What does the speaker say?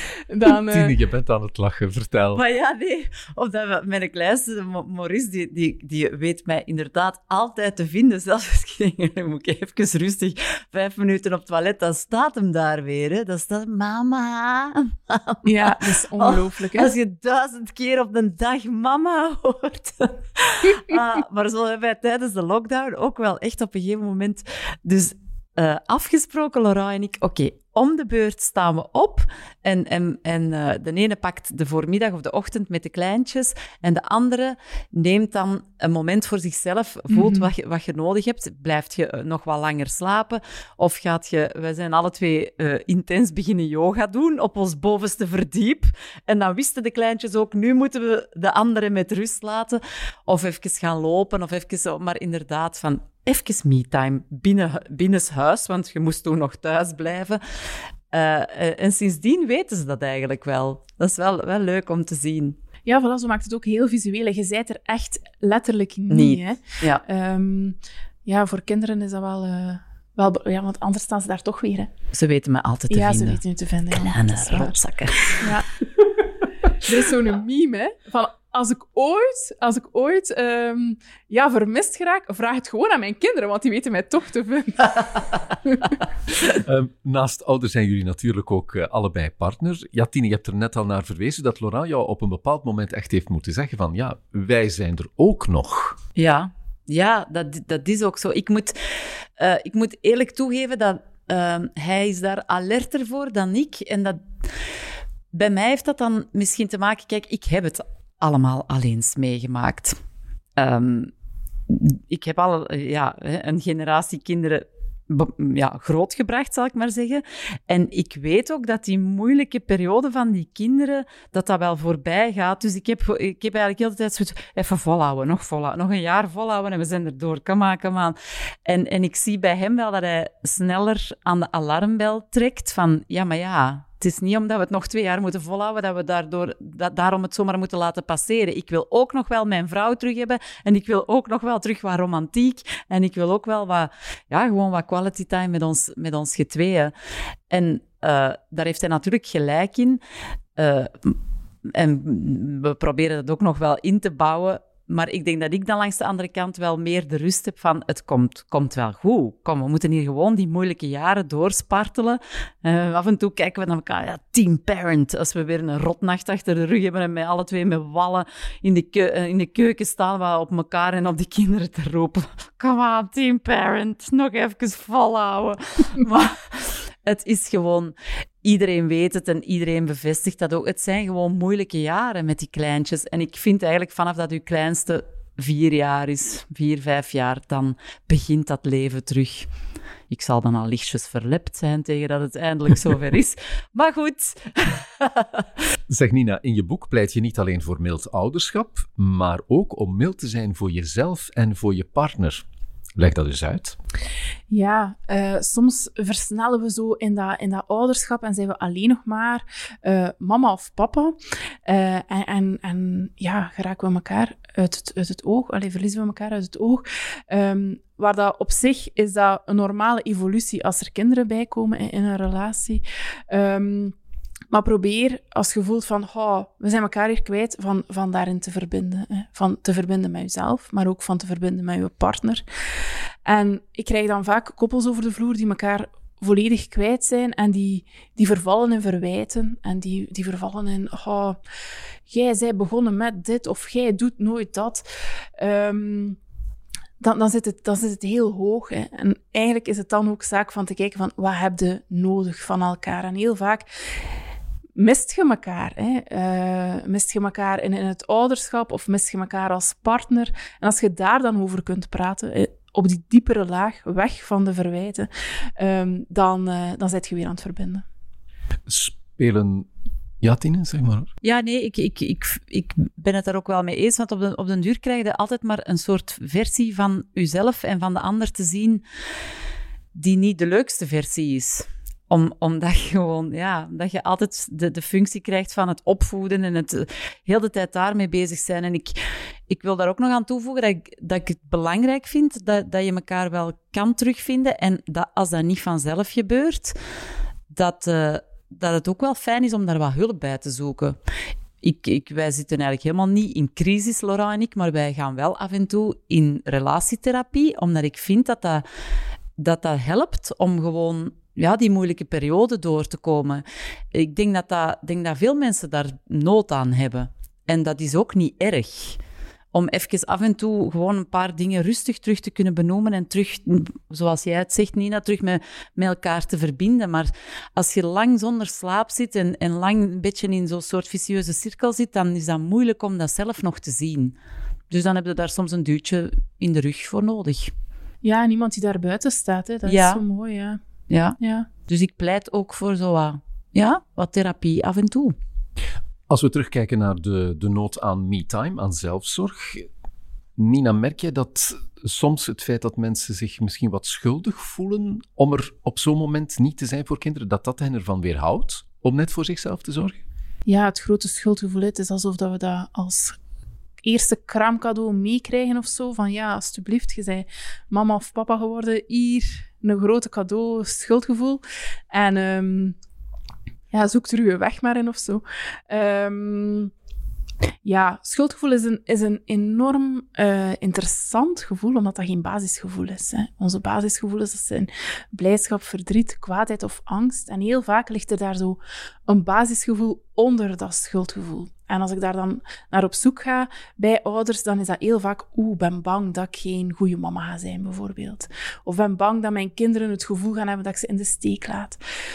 Dan, uh... Tine, je bent aan het lachen, vertel. Maar ja, nee. Of dat mijn kleinste, Maurice, die, die, die weet mij inderdaad altijd te vinden. Zelfs als ik denk, moet ik even rustig vijf minuten op het toilet, dan staat hem daar weer. Hè. Dan staat mama, mama. Ja, dat is ongelooflijk. Als je duizend keer op de dag mama hoort. ah, maar zo hebben wij tijdens de lockdown ook wel echt op een gegeven moment... Dus uh, afgesproken, Laura en ik. Oké, om de beurt staan we op. En, en, en uh, de ene pakt de voormiddag of de ochtend met de kleintjes. En de andere neemt dan een moment voor zichzelf. Voelt mm wat, je, wat je nodig hebt. Blijft je uh, nog wat langer slapen? Of gaat je... Wij zijn alle twee intens beginnen yoga doen op ons bovenste verdiep. En dan wisten de kleintjes ook, nu moeten we de andere met rust laten. Of even gaan lopen. Of even zo. Maar inderdaad, van even me-time binnen, binnenshuis, want je moest toen nog thuis blijven. Uh, en sindsdien weten ze dat eigenlijk wel. Dat is wel, wel leuk om te zien. Ja, voilà, zo maakt het ook heel visueel. Je zijt er echt letterlijk niet, niet. Hè? Ja. Um, ja, voor kinderen is dat wel... Uh, wel ja, want anders staan ze daar toch weer. Hè? Ze weten me altijd te ja, vinden. Ja, ze weten nu te vinden. Kleine rotzakken. Ja. er is zo'n meme, hè, van als ik ooit, als ik ooit um, ja, vermist geraak, vraag het gewoon aan mijn kinderen, want die weten mij toch te vinden. um, naast ouders zijn jullie natuurlijk ook uh, allebei partner. Ja, Tine, je hebt er net al naar verwezen dat Laurent jou op een bepaald moment echt heeft moeten zeggen van ja, wij zijn er ook nog. Ja, ja dat, dat is ook zo. Ik moet, uh, ik moet eerlijk toegeven dat uh, hij is daar alerter voor dan ik. En dat, bij mij heeft dat dan misschien te maken... Kijk, ik heb het allemaal alleen meegemaakt. Um, ik heb al ja, een generatie kinderen ja, grootgebracht, zal ik maar zeggen. En ik weet ook dat die moeilijke periode van die kinderen, dat dat wel voorbij gaat. Dus ik heb, ik heb eigenlijk heel de tijd zoiets, even volhouden, nog volhouden, nog een jaar volhouden en we zijn erdoor. Kom aan, kom aan. En, en ik zie bij hem wel dat hij sneller aan de alarmbel trekt van, ja, maar ja, het is niet omdat we het nog twee jaar moeten volhouden dat we daardoor, dat, daarom het zomaar moeten laten passeren. Ik wil ook nog wel mijn vrouw terug hebben en ik wil ook nog wel terug wat romantiek en ik wil ook wel wat, ja, gewoon wat quality time met ons, met ons getweeën. En uh, daar heeft hij natuurlijk gelijk in. Uh, en we proberen dat ook nog wel in te bouwen. Maar ik denk dat ik dan langs de andere kant wel meer de rust heb van het komt, komt wel goed. Kom, we moeten hier gewoon die moeilijke jaren doorspartelen. Uh, af en toe kijken we naar elkaar, ja, team parent. Als we weer een rotnacht achter de rug hebben en met alle twee met wallen in de, keu in de keuken staan we op elkaar en op die kinderen te roepen. Kom aan, team parent, nog even volhouden. maar het is gewoon, iedereen weet het en iedereen bevestigt dat ook. Het zijn gewoon moeilijke jaren met die kleintjes. En ik vind eigenlijk vanaf dat uw kleinste vier jaar is, vier, vijf jaar, dan begint dat leven terug. Ik zal dan al lichtjes verlept zijn tegen dat het eindelijk zover is. Maar goed. zeg Nina, in je boek pleit je niet alleen voor mild ouderschap, maar ook om mild te zijn voor jezelf en voor je partner. Leg dat eens uit. Ja, uh, soms versnellen we zo in dat, in dat ouderschap en zijn we alleen nog maar uh, mama of papa. Uh, en, en, ja, geraken we elkaar uit het, uit het oog. Allee, verliezen we elkaar uit het oog. Um, waar dat op zich is dat een normale evolutie als er kinderen bij komen in, een relatie. Um, maar probeer, als je voelt van, oh, we zijn elkaar hier kwijt, van, van daarin te verbinden. Hè. Van te verbinden met jezelf, maar ook van te verbinden met je partner. En ik krijg dan vaak koppels over de vloer die elkaar volledig kwijt zijn en die, die vervallen in verwijten en die, die vervallen in, oh, jij zij begonnen met dit of jij doet nooit dat. Um, dan, dan, zit het, dan zit het heel hoog. Hè. En eigenlijk is het dan ook zaak van te kijken van wat heb je nodig van elkaar. En heel vaak mist je elkaar? Hè? Uh, mist je elkaar in, in, het ouderschap of mist je elkaar als partner? En als je daar dan over kunt praten, eh, op die diepere laag, weg van de verwijten, um, dan, uh, dan zit je weer aan het verbinden. Spelen ja, Tine, zeg maar. Ja, nee, ik, ik, ik, ik ben het daar ook wel mee eens. Want op, de, op den duur krijg je altijd maar een soort versie van jezelf en van de ander te zien die niet de leukste versie is. Om, omdat je gewoon, ja, dat je altijd de, de functie krijgt van het opvoeden en het heel de tijd daarmee bezig zijn. En ik, ik wil daar ook nog aan toevoegen dat ik, dat ik het belangrijk vind dat, dat je elkaar wel kan terugvinden. En dat als dat niet vanzelf gebeurt, dat, uh, dat het ook wel fijn is om daar wat hulp bij te zoeken. Ik, ik, wij zitten eigenlijk helemaal niet in crisis, Laura en ik, maar wij gaan wel af en toe in relatietherapie, omdat ik vind dat, dat, dat helpt om gewoon ja, die moeilijke periode door te komen. Ik denk dat, dat, denk dat veel mensen daar nood aan hebben. En dat is ook niet erg. Om even af en toe gewoon een paar dingen rustig terug te kunnen benoemen en terug, zoals jij het zegt, Nina, terug met, met elkaar te verbinden. Maar als je lang zonder slaap zit en, en lang een beetje in zo'n soort vicieuze cirkel zit, dan is dat moeilijk om dat zelf nog te zien. Dus dan heb je daar soms een duwtje in de rug voor nodig. Ja, en iemand die daar buiten staat, hè. dat is zo mooi, ja. Ja. ja. Dus ik pleit ook voor zo wat, ja, wat therapie af en toe. Als we terugkijken naar de, de nood aan me-time, aan zelfzorg. Nina, merk je dat soms het feit dat mensen zich misschien wat schuldig voelen om er op zo'n moment niet te zijn voor kinderen, dat dat hen ervan weerhoudt om net voor zichzelf te zorgen? Ja, het grote schuldgevoel, het is alsof dat we dat als eerste kraamcadeau meekrijgen of zo. Van ja, alsjeblieft, je bent mama of papa geworden. Hier, een grote cadeau, schuldgevoel. En um, ja, zoek er uw weg maar in of zo. Um, ja, schuldgevoel is een, is een enorm uh, interessant gevoel, omdat dat geen basisgevoel is. Hè. Onze basisgevoelens dat zijn blijdschap, verdriet, kwaadheid of angst. En heel vaak ligt er daar zo een basisgevoel onder dat schuldgevoel. En als ik daar dan naar op zoek ga bij ouders, dan is dat heel vaak, oeh, ben bang dat ik geen goede mama ga zijn, bijvoorbeeld. Of ben bang dat mijn kinderen het gevoel gaan hebben dat ik ze in de steek laat.